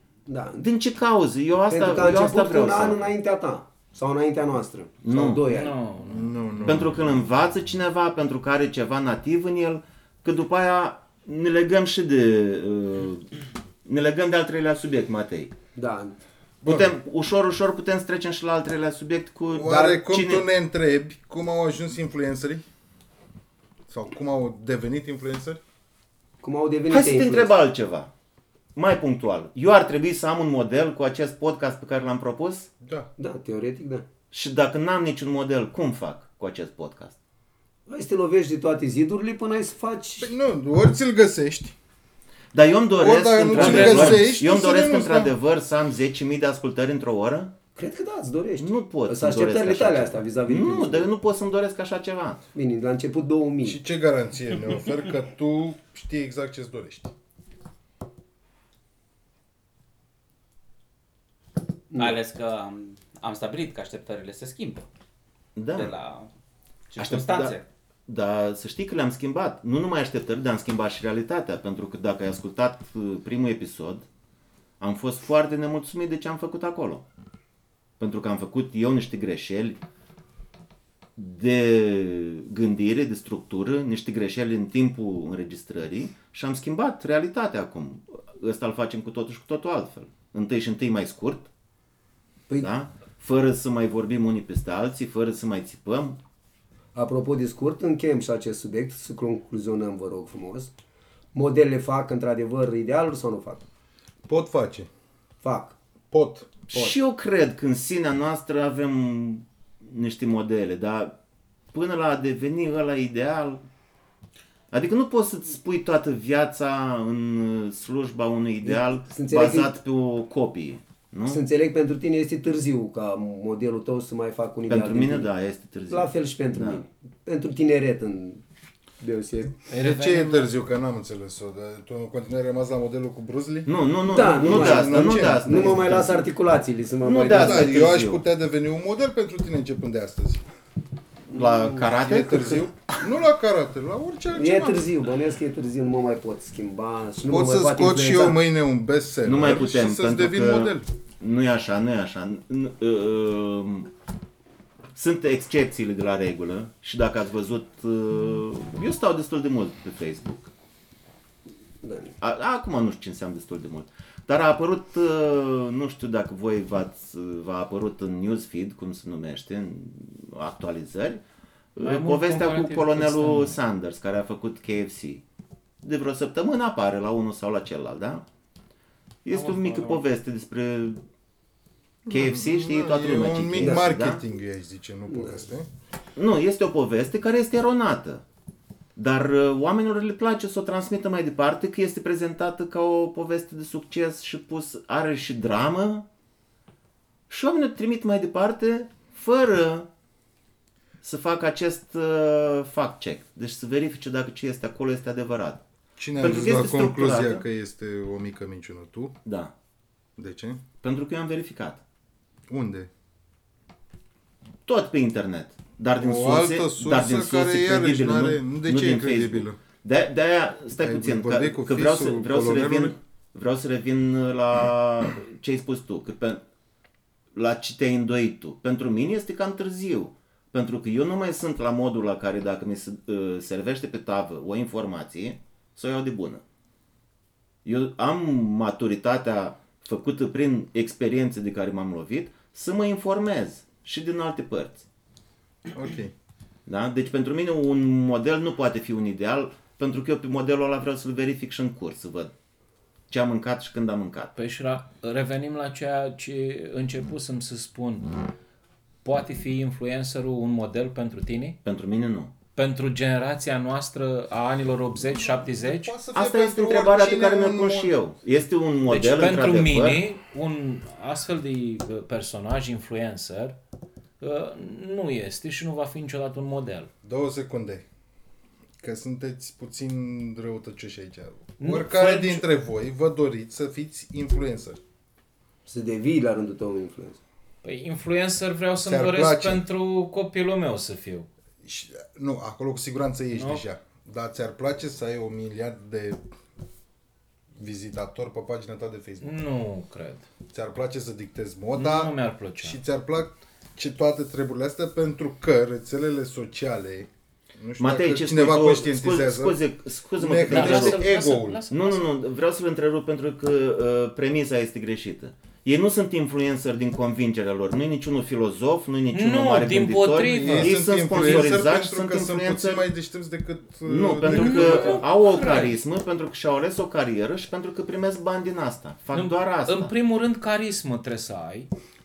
Da. din ce cauze? Eu asta, Pentru că a eu asta început cu vreau un să... an înaintea ta. Sau înaintea noastră. Sau doi ani. Nu, nu. Nu, nu. Pentru că îl învață cineva, pentru că are ceva nativ în el, că după aia ne legăm și de... uh, Ne legăm de al treilea subiect, Matei. Da. Putem, ușor, ușor putem să trecem și la al treilea subiect cu... Oare cum tu ne întrebi cum au ajuns influencerii? Sau cum au devenit influenceri? Cum au devenit Hai să te influencer. întreb altceva. Mai punctual. Eu ar trebui să am un model cu acest podcast pe care l-am propus Da. Da, teoretic, da. și dacă n-am niciun model, cum fac cu acest podcast? Hai să te lovești de toate zidurile până ai să faci... Păi nu, ori ți-l găsești. Dar eu îmi Ori doresc, dacă nu într-adevăr, ți-l găsești, eu îmi să doresc renunți, da. într-adevăr să am 10.000 de ascultări într-o oră? Cred că da, îți dorești. Nu pot Sunt să-mi doresc așteptările așa tale ceva. astea vis-a-vis de Nu, da. tine. dar eu nu pot să-mi doresc așa ceva. Bine, la început 2000. Și ce garanție ne ofer că tu știi exact ce-ți dorești? Mai ales că am, am stabilit că așteptările se schimbă Da. de la Aștept- circunstanțe. Da, dar să știi că le-am schimbat. Nu numai așteptări, dar am schimbat și realitatea. Pentru că dacă ai ascultat uh, primul episod, am fost foarte nemulțumit de ce am făcut acolo. Pentru că am făcut eu niște greșeli de gândire, de structură, niște greșeli în timpul înregistrării și am schimbat realitatea acum. Ăsta îl facem cu totul și cu totul altfel. Întâi și întâi mai scurt, Păi, da? fără să mai vorbim unii peste alții, fără să mai țipăm, Apropo de scurt, încheiem și acest subiect, să concluzionăm, vă rog frumos. Modelele fac într-adevăr idealul sau nu fac? Pot face. Fac. Pot. Și eu cred că în sinea noastră avem niște modele, dar până la a deveni ăla ideal, adică nu poți să-ți spui toată viața în slujba unui ideal Să înțeleg bazat pe o copie, nu? Să înțeleg, pentru tine este târziu ca modelul tău să mai fac un ideal. Pentru de mine, tine. da, este târziu. La fel și pentru Da. mine. Pentru tineret în deosebire. De ce e târziu? Că n-am înțeles-o. Dar tu în continuare ai rămas la modelul cu Bruce Lee? Nu, nu, nu, Da, nu nu, nu de mai- asta, nu nu ce- de asta. Nu mă mai este las târziu. articulațiile să mă Nu mai de las. asta Da, e eu aș târziu. putea deveni un model pentru tine începând de astăzi. La E karate? târziu? Nu la karate, la orice da. altceva. E târziu, bănuiesc că e târziu, nu mă mai pot schimba și nu mă Pot mai să pot scot și eu influența. mâine un bestseller Nu mai putem, și să-ți pentru devin că model. nu e așa, nu e așa. N- n- uh, Sunt excepțiile de la regulă și dacă ați văzut, uh, eu stau destul de mult pe Facebook. A- Acum nu știu ce înseamnă destul de mult. Dar a apărut, uh, nu știu dacă voi v-ați, uh, v-a apărut în newsfeed, cum se numește, în actualizări, Mai uh, mult povestea cu comparativ colonelul cu Sanders, care a făcut KFC. De vreo săptămână apare la unul sau la celălalt, da? Este o mică poveste despre KFC, știi, toată Da, e lumea ce un mic KFC, marketing, eu aș zice, nu poveste. Da? Nu, este o poveste care este eronată. Dar uh, oamenilor le place să o transmită mai departe că este prezentată ca o poveste de succes și pus are și dramă. Și oamenii o trimit mai departe fără să facă acest uh, fact-check. Deci să verifice dacă ce este acolo este adevărat. Cine a Pentru ajuns că la este concluzia structurată. că este o mică minciună? Tu? Da. De ce? Pentru că eu am verificat. Unde? Tot pe internet. Dar din o surse, altă dar din sursă surse care iarăși credibile, nu are... nu, De nu ce e din credibilă? Facebook. De, de-aia, stai Ai puțin, că, vorbit cu că vreau, să, fisul vreau, să revin, colonelului? vreau să revin la ce ai spus tu, că pe, la ce te-ai îndoit tu. Pentru mine este cam târziu, pentru că eu nu mai sunt la modul la care dacă mi se uh, servește pe tavă o informație, să o iau de bună. Eu am maturitatea făcută prin experiențe de care m-am lovit să mă informez și din alte părți. Ok. Da? Deci pentru mine un model nu poate fi un ideal, pentru că eu pe modelul ăla vreau să-l verific și în curs, să văd ce am mâncat și când am mâncat. Păi și ra- revenim la ceea ce începusem să spun. Poate fi influencerul un model pentru tine? Pentru mine nu. Pentru generația noastră a anilor 80-70? Poate să fie Asta este pentru întrebarea pe oricine care mi-o un pun și eu. Este un model, deci pentru într-adevăr, mine, un astfel de uh, personaj influencer uh, nu este și nu va fi niciodată un model. Două secunde. Că sunteți puțin răutăcioși aici. Nu, Oricare fără nicio- dintre voi vă doriți să fiți influencer. Să devii la rândul tău influență. Păi influencer vreau să-mi Ți-ar doresc place? pentru copilul meu să fiu. Și, nu, acolo cu siguranță ești Nu. deja. Dar ți-ar place să ai un miliard de vizitatori pe pagina ta de Facebook? Nu cred. Ți-ar place să dictezi moda? Nu mi-ar plăcea. Și ți-ar place toate treburile astea pentru că rețelele sociale nu știu Matei, dacă ce cineva spui tu? conștientizează. Scuze, scuze-mă Ne că te crește întrerup. lasă-l, lasă-l, ego-ul. lasă-l, Nu, lasă-l. nu, nu, vreau să-l întrerup pentru că uh, premisa este greșită. Ei nu sunt influencer din convingerea lor, nu e niciunul filozof, nu e niciunul Nu, mare din gânditor. potrivă. Ei sunt influencer sponsorizați, pentru sunt că sunt puțin influencer mai deștepți decât... Nu, uh, pentru că decât noi. au o carismă, pentru că și-au ales o carieră și pentru că primesc bani din asta. Fac în, doar asta. În primul rând, carismă trebuie să ai.